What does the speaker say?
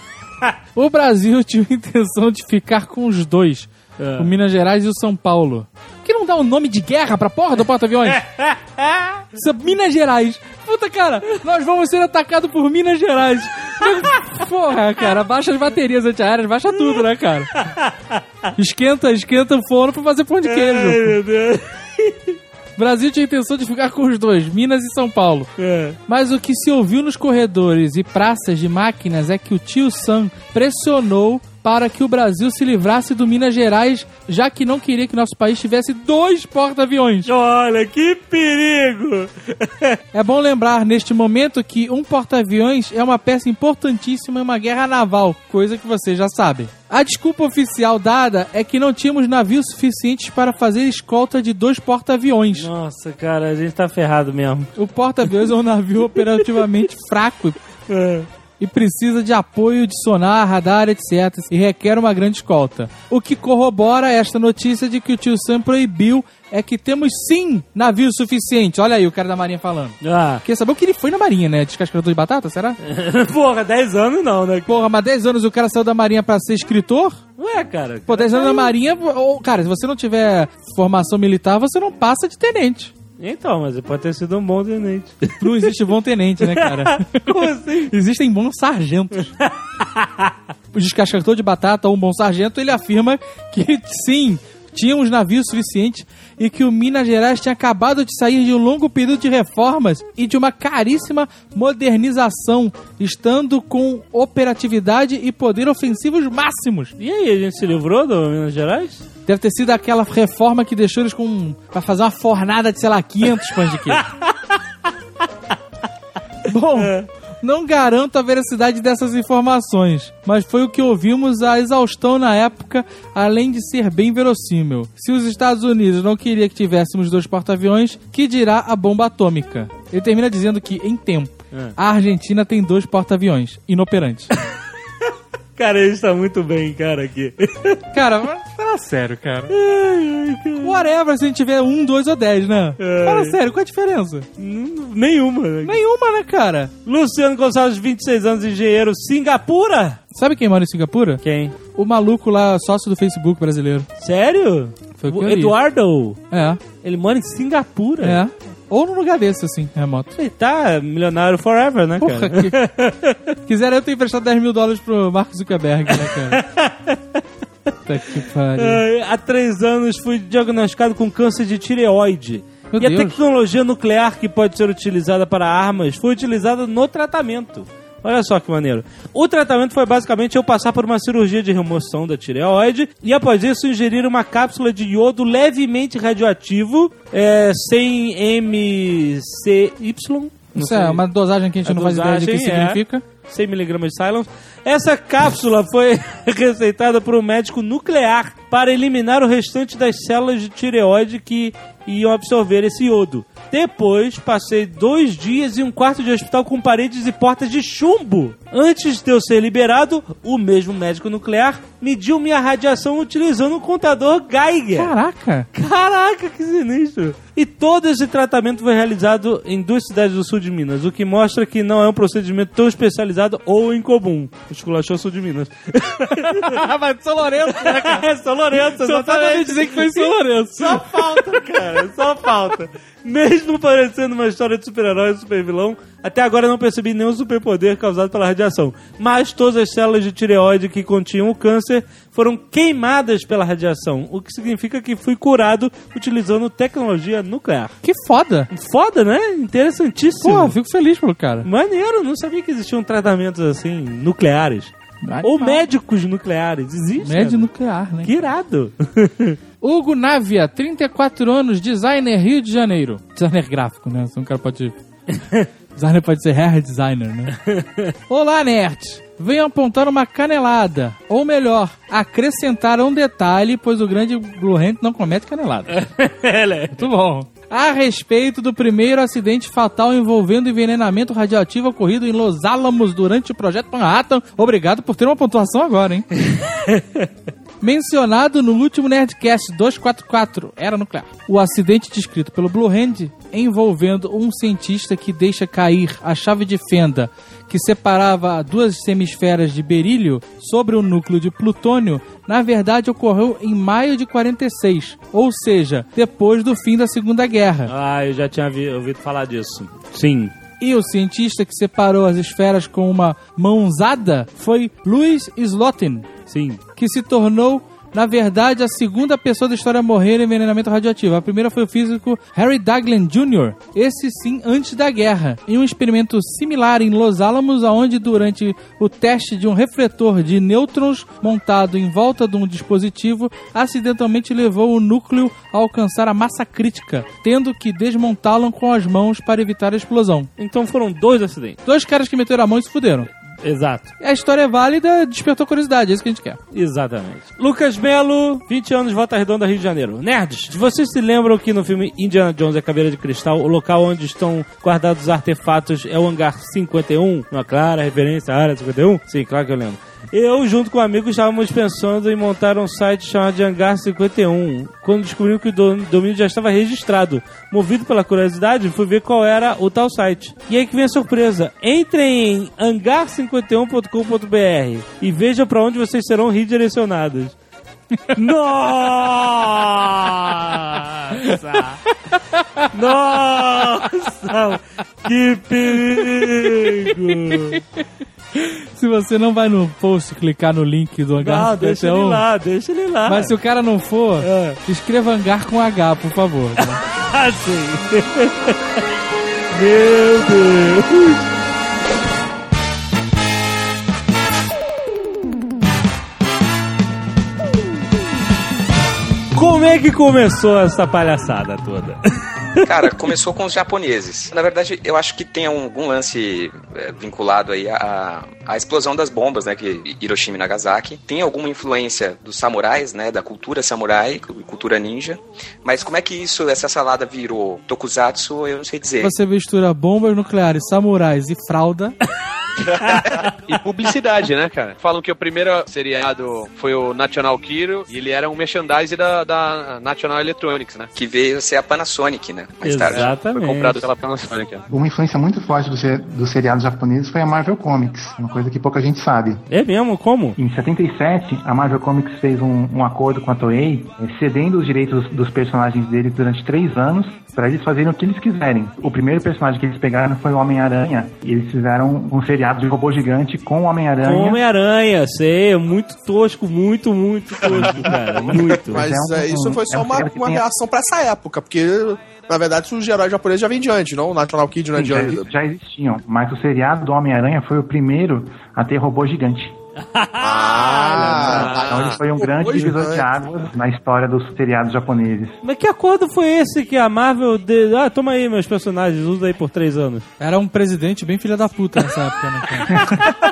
o Brasil tinha a intenção de ficar com os dois, É. o Minas Gerais e o São Paulo. Que não não dá o nome de guerra pra porra do porta-aviões? Isso é Minas Gerais. Puta, cara, nós vamos ser atacados por Minas Gerais. Porra, cara, baixa as baterias antiaéreas, baixa tudo, né, cara? Esquenta, esquenta o forno pra fazer pão de queijo. meu Deus. Brasil tinha a intenção de ficar com os dois, Minas e São Paulo. É. Mas o que se ouviu nos corredores e praças de máquinas é que o tio Sam pressionou para que o Brasil se livrasse do Minas Gerais, já que não queria que nosso país tivesse dois porta-aviões. Olha, que perigo! É bom lembrar neste momento que um porta-aviões é uma peça importantíssima em uma guerra naval, coisa que vocês já sabem. A desculpa oficial dada é que não tínhamos navios suficientes para fazer escolta de dois porta-aviões. Nossa, cara, a gente tá ferrado mesmo. O porta-aviões é um navio operativamente fraco É. e precisa de apoio de sonar, radar, etc. e requer uma grande escolta. O que corrobora esta notícia de que o tio Sam proibiu é que temos sim navio suficiente. Olha aí o cara da marinha falando. Ah, Quer saber o que ele foi na marinha, né? Descascador de batata, será? porra, 10 anos não, né? Porra, mas 10 anos o cara saiu da marinha pra ser escritor? Ué, cara. Pô, 10 anos é na marinha, ou- cara, se você não tiver formação militar, você não passa de tenente. Então, mas ele pode ter sido um bom tenente. Não existe bom tenente, né, cara? Como assim? Existem bons sargentos. O descascador de batata, um bom sargento, ele afirma que sim, tínhamos navios suficientes e que o Minas Gerais tinha acabado de sair de um longo período de reformas e de uma caríssima modernização, estando com operatividade e poder ofensivos máximos. E aí, a gente se livrou do Minas Gerais? Deve ter sido aquela reforma que deixou eles com. um, pra fazer uma fornada de, sei lá, 500 pães de queijo. Bom, não garanto a veracidade dessas informações, mas foi o que ouvimos a exaustão na época, além de ser bem verossímil. Se os Estados Unidos não queria que tivéssemos dois porta-aviões, que dirá a bomba atômica? Ele termina dizendo que, em tempo, a Argentina tem dois porta-aviões inoperantes. Cara, ele está muito bem, cara, aqui. Cara, fala sério, cara. Whatever se a gente tiver um, dois ou dez, né? Ai. Fala sério, qual a diferença? N- Nenhuma, né? Nenhuma, né, cara? Luciano Gonçalves, 26 anos, engenheiro, Singapura? Sabe quem mora em Singapura? Quem? O maluco lá, sócio do Facebook brasileiro. Sério? Foi o que O eu li. Eduardo, É, ele mora em Singapura. é. Ou num lugar desse, assim, remoto. Ele tá milionário forever, né, Porra, cara? que... Quiser eu ter emprestado 10 mil dólares pro Mark Zuckerberg, né, cara? Puta que pariu. É, Há três anos fui diagnosticado com câncer de tireoide. Meu e a Deus. tecnologia nuclear que pode ser utilizada para armas foi utilizada no tratamento. Olha só que maneiro. O tratamento foi basicamente eu passar por uma cirurgia de remoção da tireoide e após isso ingerir uma cápsula de iodo levemente radioativo, é, 100 MCY. não Isso sei. é uma dosagem que a gente A não faz ideia de que dosagem é- significa. 100 miligramas de Silence. Essa cápsula foi receitada por um médico nuclear para eliminar o restante das células de tireoide que iam absorver esse iodo. Depois, passei dois dias em um quarto de hospital com paredes e portas de chumbo. Antes de eu ser liberado, o mesmo médico nuclear mediu minha radiação utilizando um contador Geiger. Caraca! Caraca, que sinistro! E todo esse tratamento foi realizado em duas cidades do sul de Minas, o que mostra que não é um procedimento tão especializado ou incomum. Esculachou o sul de Minas. Mas São Lourenço, né, é São Lourenço, Só falta exatamente. dizer que foi em São Lourenço. Só falta, cara, só falta. Mesmo parecendo uma história de super-herói e super-vilão, até agora não percebi nenhum superpoder causado pela radiação. Mas todas as células de tireoide que continham o câncer foram queimadas pela radiação, o que significa que fui curado utilizando tecnologia nuclear. Que foda! Foda, né? Interessantíssimo. Pô, fico feliz pelo cara. Maneiro, não sabia que existiam tratamentos assim, nucleares. Vai Ou lá. médicos nucleares, existe? Médio cara? nuclear, né? Que irado. Hugo Navia, 34 anos, designer Rio de Janeiro. Designer gráfico, né? Um cara pode. designer pode ser hair designer, né? Olá, nerd! Venho apontar uma canelada. Ou melhor, acrescentar um detalhe, pois o grande Gluhent não comete canelada. Muito bom. A respeito do primeiro acidente fatal envolvendo envenenamento radioativo ocorrido em Los Alamos durante o projeto Manhattan. Obrigado por ter uma pontuação agora, hein? mencionado no último Nerdcast 244, Era Nuclear. O acidente descrito pelo Blue Hand envolvendo um cientista que deixa cair a chave de fenda que separava duas semisferas de berílio sobre o núcleo de plutônio, na verdade ocorreu em maio de 46, ou seja, depois do fim da Segunda Guerra. Ah, eu já tinha vi- ouvido falar disso. Sim. E o cientista que separou as esferas com uma mãozada foi Louis Slotin, Sim. que se tornou, na verdade, a segunda pessoa da história a morrer em envenenamento radioativo. A primeira foi o físico Harry Dagland Jr., esse sim antes da guerra, em um experimento similar em Los Alamos, onde durante o teste de um refletor de nêutrons montado em volta de um dispositivo, acidentalmente levou o núcleo a alcançar a massa crítica, tendo que desmontá-lo com as mãos para evitar a explosão. Então foram dois acidentes. Dois caras que meteram a mão e se fuderam. Exato. A história é válida, despertou curiosidade, é isso que a gente quer. Exatamente. Lucas Melo, 20 anos, Volta Redonda, Rio de Janeiro. Nerds, vocês se lembram que no filme Indiana Jones e a Caveira de Cristal, o local onde estão guardados os artefatos é o hangar 51? Uma clara referência à área 51? Sim, claro que eu lembro. Eu, junto com um amigo, estávamos pensando em montar um site chamado de Hangar 51, quando descobrimos que o do- domínio já estava registrado. Movido pela curiosidade, fui ver qual era o tal site. E aí que vem a surpresa. Entrem em hangar51.com.br e vejam para onde vocês serão redirecionados. Nossa! Nossa! Que perigo! Se você não vai no post clicar no link do Hangar Não, Ah, é um- deixa ele 51, lá, deixa ele lá. mas se o cara não for, É. escreva Hangar com H, por favor. né? Ah, sim. Meu Deus. Como é que começou essa palhaçada toda? né? Cara, começou com os japoneses. Na verdade, eu acho que tem algum lance é, vinculado aí à, à explosão das bombas, né, que Hiroshima e Nagasaki. Tem alguma influência dos samurais, né, da cultura samurai, cultura ninja. Mas como é que isso, essa salada virou tokusatsu, eu não sei dizer. Você mistura bombas nucleares, samurais e fralda. E publicidade, né, cara? Falam que o primeiro seriado foi o National Kiro e ele era um merchandise da, da National Electronics, né? Que veio a ser a Panasonic, né, mais tarde. Foi comprado pela Panasonic. né? Uma influência muito forte do, se- do seriado japonês foi a Marvel Comics, uma coisa que pouca gente sabe. É mesmo? Como? Em 77, a Marvel Comics fez um, um acordo com a Toei, eh, cedendo os direitos dos, dos personagens deles durante três anos, para eles fazerem o que eles quiserem. O primeiro personagem que eles pegaram foi o Homem-Aranha, e eles fizeram um seriado de robô gigante com o Homem-Aranha. Homem-Aranha, sei, é muito tosco, muito, muito tosco, cara. Muito. Mas Mas é um- é, isso foi é só um uma, seriado que uma tem- reação pra essa época, porque, na verdade, os heróis japoneses já vêm de antes, não? O National Kid não é Sim, de já, antes. já existiam, mas o seriado do Homem-Aranha foi o primeiro a ter robô gigante. Então ele foi um grande Hoje, divisor de Ah, né? águas na história dos seriados japoneses. Mas que acordo foi esse que a Marvel... De... Ah, toma aí meus personagens, usa aí por três anos. Era um presidente bem filha da puta nessa época, né? cara?